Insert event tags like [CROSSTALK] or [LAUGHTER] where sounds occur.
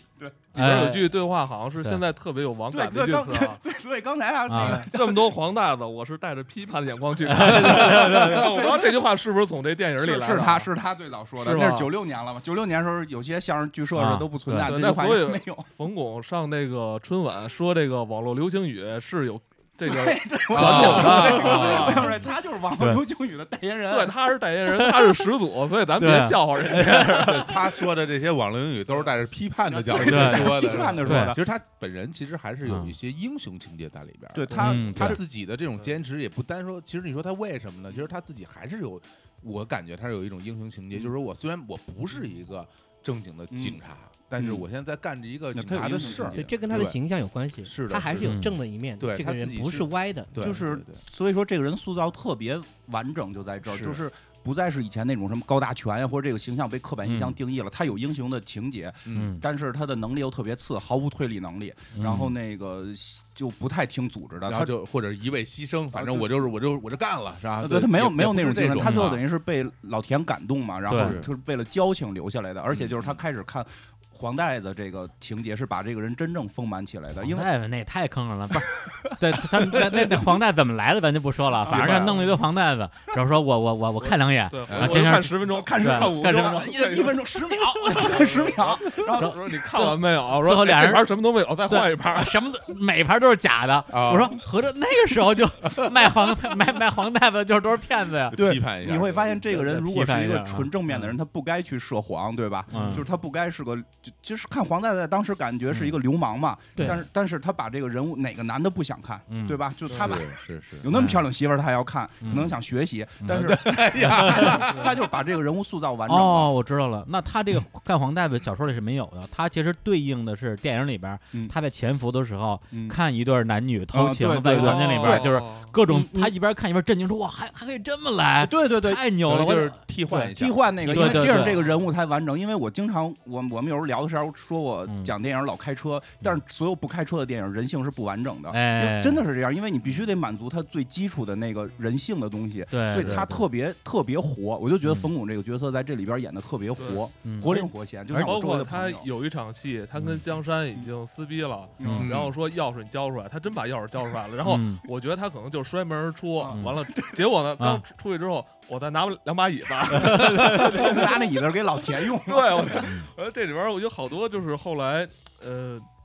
里边有哎句对话，好像是对现在特别有网对，感的这一句刚。词啊对，所以刚才啊，那啊个，这么多黄大子，我是带着批判的眼光去看的。我不知道这句话是不是从这电影里是来的。是他是他最早说的，是那吧啊是九六年了吧？九六年的时候，有些相声剧社啊是都不存在，对这那句话所也以没 [LAUGHS] 有。冯巩上那个春晚说这个网络流行语是有这个，对对， [LAUGHS] 我啊想说这个，啊我想说他就是网络对流行语的代言人。对，他是代言人，他是始祖，所以咱别对笑话人家。对他说的这些网络英语都是带着批判的角度去对说的，批判的说对的其，实他本人其实还是有嗯一些英雄情节在里边儿。对他嗯他对自己的这种坚持也不单说，其实你说他为什么嗯呢？其实他自己还是有，我感觉他是有一种英雄嗯情节，就是说我虽然我不是一个正经的警察，但是我现在在干着一个警察的事儿嗯对，，这跟他的对形象有关系，是的他还是是的有正的一面的，对这他个人自己不是是歪的，对就是对对所以说这个人塑造特别完整，就在这儿，是就是不再是以前那种什么高大全呀，或者这个形象被刻板印象嗯定义了。他有英雄的情节，嗯，嗯，但是他的能力又特别次，毫无推理能力，嗯然后那个就不太听组织的，然啊他啊后就或者一味牺牲，反正对啊我就是我就我就干了，是吧？对他没有也没有那也不种是精神，这他最后啊等于是被老田感动嘛，然后对就是为了交情留下来的，而且就是他嗯开始看黄带子这个情节是把这个人真正丰满起来的，因为大夫那也太坑人了，不是？对，他们那那那黄带怎么来的，咱就不说了，反正他弄了一堆黄带子，然后说我我我我看两眼，对，哎我这就样看十分钟，看十看看五十分分钟一一分钟十秒十秒，然后我说你看完没有？我说最后俩人这盘什么都没有，再换一盘。啊什么都每盘都是假的。啊我说合着那个时候就卖黄卖卖黄带子就是都是骗子呀。对批判一下，你会发现这个人如果是一批判个一下啊纯正面的人，他不该去涉黄，对吧？嗯就是他不该是个，就其实看黄带在当时感觉是一个流氓嘛，对但是但是他把这个人物哪个男的不想看，嗯对吧？就他把是是是有那么漂亮媳妇儿，他要看，可能想学习，嗯但是 [LAUGHS] 他就把这个人物塑造完整了。哦，我知道了。那他这个干黄带子小说里是没有的，他其实对应的是电影里边嗯他在潜伏的时候嗯看一对男女偷啊情对在对房间里边，就是哦各种嗯他一边看一边震惊说哇还还可以这么来，对对对，太牛有了！了我就是替换一下，替换那个，因对为对这样对这个人物才完整。因为我经常，我我们有时候聊的时候说我嗯讲电影老开车，但是所有不开车的电影人性是不完整的，哎因为啊真的是这样，因为你必须得满足他最基础的那个人性的东西。对所哎以对他对特别特别活，我就觉得嗯冯巩这个角色在这里边演的特别活，嗯活灵活现，就像包我周围括的朋他友。有一场戏，他跟嗯江山已经撕逼了，嗯然后说钥匙你交出来，他真把钥匙交出来了。然后嗯我觉得他可能就摔门而出，嗯完了，结果呢，啊刚出出去之后，我再拿两把椅子。，[LAUGHS] 拿那椅子给老田 [LAUGHS] 用对，我觉得我觉得这里边儿我有好多就是后来呃，